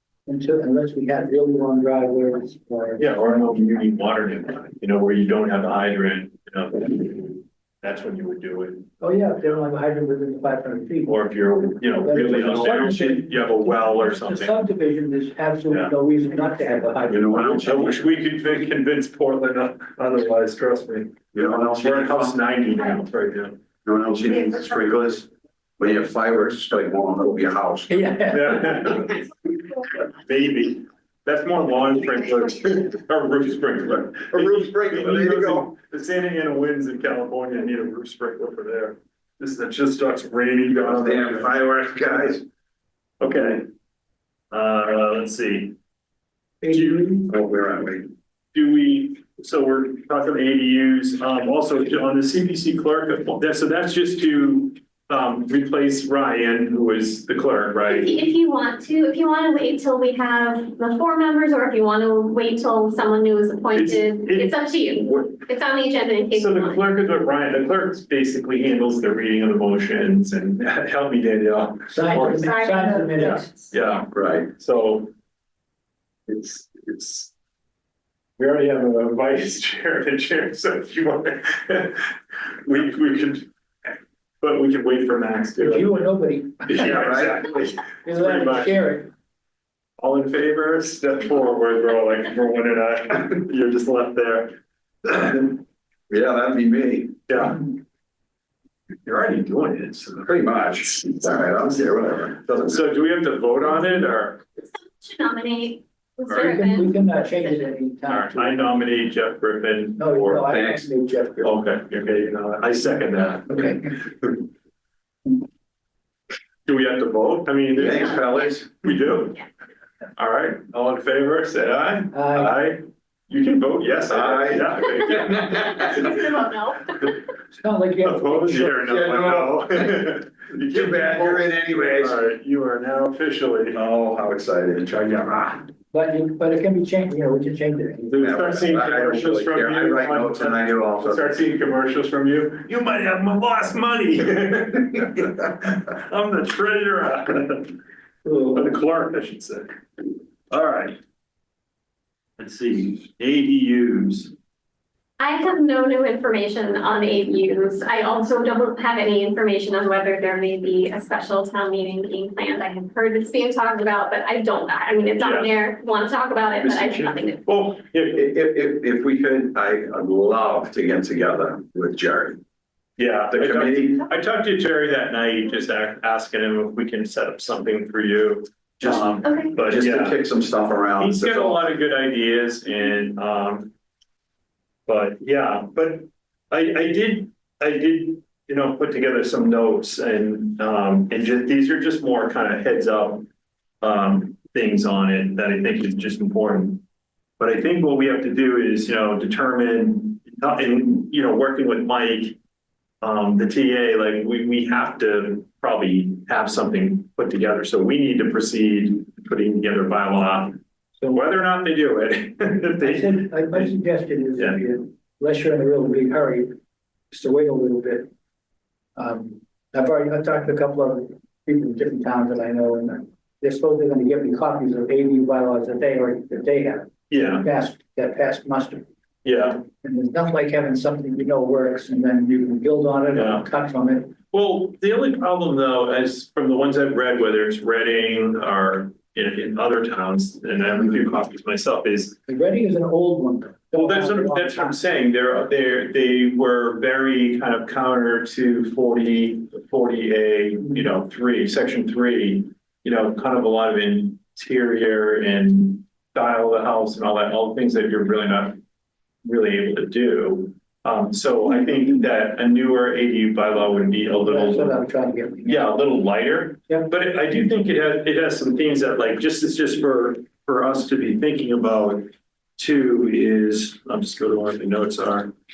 until, unless we had really long driveways or. yeah, or no community water main, you know, where you don't have the hydrant, you know. That's when you would do it. Oh, yeah, if they don't have a hydrant within five hundred feet. Or if you're, you know, really up there, you have a well or something. The subdivision, there's absolutely Yeah. no reason not to have a hydrant. You know, I don't- I wish we could fin- convince Portland o- otherwise, trust me. You know, what else you We're in need, house you ninety now, right now. know, what else you need sprinklers, when you have fireworks, it's like blowing over your house. Yeah, Yeah. Maybe, that's more lawn sprinklers, or roof sprinkler. A roof sprinkler, there you go. The San Diego winds in California need a roof sprinkler for there. This is, it just starts raining down They have there. fireworks, guys. Okay. Uh, let's see, ADU, Oh, where are we? do we, so we're talking ADUs, um, also on the CPC clerk, that- so that's just to um, replace Ryan, who is the clerk, right? If you- If you want to, if you want to wait till we have the four members, or if you want to wait till someone new is appointed, it- it's up to you. What- It's on the agenda in case So you the want. clerk is what Ryan, the clerk basically handles the reading of the motions and help me Danielle. sign the Sorry. sign the minutes. Yeah, Right, so it's, it's. We already have a vice chair and a chair, so if you want, we, we could, but we could wait for Max If too. you or nobody, Yeah, exactly. you let Pretty them much. share it. All in favor, step forward, we're all like, we're one and I, you're just left there. yeah, that'd be me, Yeah, you're already doing it, so pretty much, it's all right, I'm there, whatever, doesn't. so do we have to vote on it or? Someone should nominate Mr. All right. We can, Griffin. we can uh, change it any All time. right, I Oh. nominate Jeff Griffin. No, for- no, I thanks. don't need Jeff. Griffin. Okay, okay, you know, I second that. Okay. Do we have to vote? I mean, Thanks, there's- fellas, we do. Yeah. All right, all in favor, say aye. Uh, Aye. You can vote yes. Aye. Yeah, thank You can vote no. it's not like you you. have. Opposed, to- you're Yeah, not, no. You too can bad, you're in anyways. All right, you are now officially. uh, Oh, how excited, try to get, ah. But you, but it can be changed, you know, we can change it. Do we start seeing I- I don't commercials really from care. I you? write notes and I do all sorts of- Start seeing commercials from you? You might have m- lost money. I'm the treasurer. Or the clerk, I should say. All right. Let's see, ADUs. I have no new information on ADUs. I also don't have any information on whether there may be a special town meeting being planned. I have heard it's being talked about, but I don't, I mean, it's Yeah. on there, want to talk about it, but I have nothing to. Well, yeah, If, if, if we could, I- I'd love to get together with Jerry, yeah. the committee, I talked to Terry that night, just a- asking him if we can set up something for you. just, Um, Okay, But just to yeah, kick some stuff around. he's got That's a all. lot of good ideas and, um, but yeah, but I, I did, I did, you know, put together some notes and, um, and just, these are just more kind of heads up um, things on it that I think is just important. But I think what we have to do is, you know, determine, uh, and, you know, working with Mike, um, the TA, like, we, we have to probably have something put together. So we need to proceed putting together bylaw, So whether or not they do it. if I they- said, I- my suggestion is, Yeah. if you- unless you're in a real big hurry, just to wait a little bit. Um, I've already, I've talked to a couple of people in different towns that I know, and they're supposedly gonna give me copies of AV bylaws that they, already that they have Yeah, passed, that passed muster. yeah. And it's not like having something you know works, and then you can build on it Yeah. and cut from it. Well, the only problem though, as from the ones I've read, whether it's Reading or in, in other towns, and I have a few copies myself, is The Reading is an old one. Well, that's what, that's what I'm saying. They're, they're, they were very kind of counter to 40 40 A, you know, three, section three. You know, kind of a lot of interior and style of the house and all that, all the things that you're really not really able to do. Um, so I think that a newer ADU bylaw would be a little. That's what I'm trying to get. Yeah, a little lighter. Yeah. But it- I do think it has, it has some themes that like, just, it's just for, for us to be thinking about. Two is, I'll just go to where the notes are.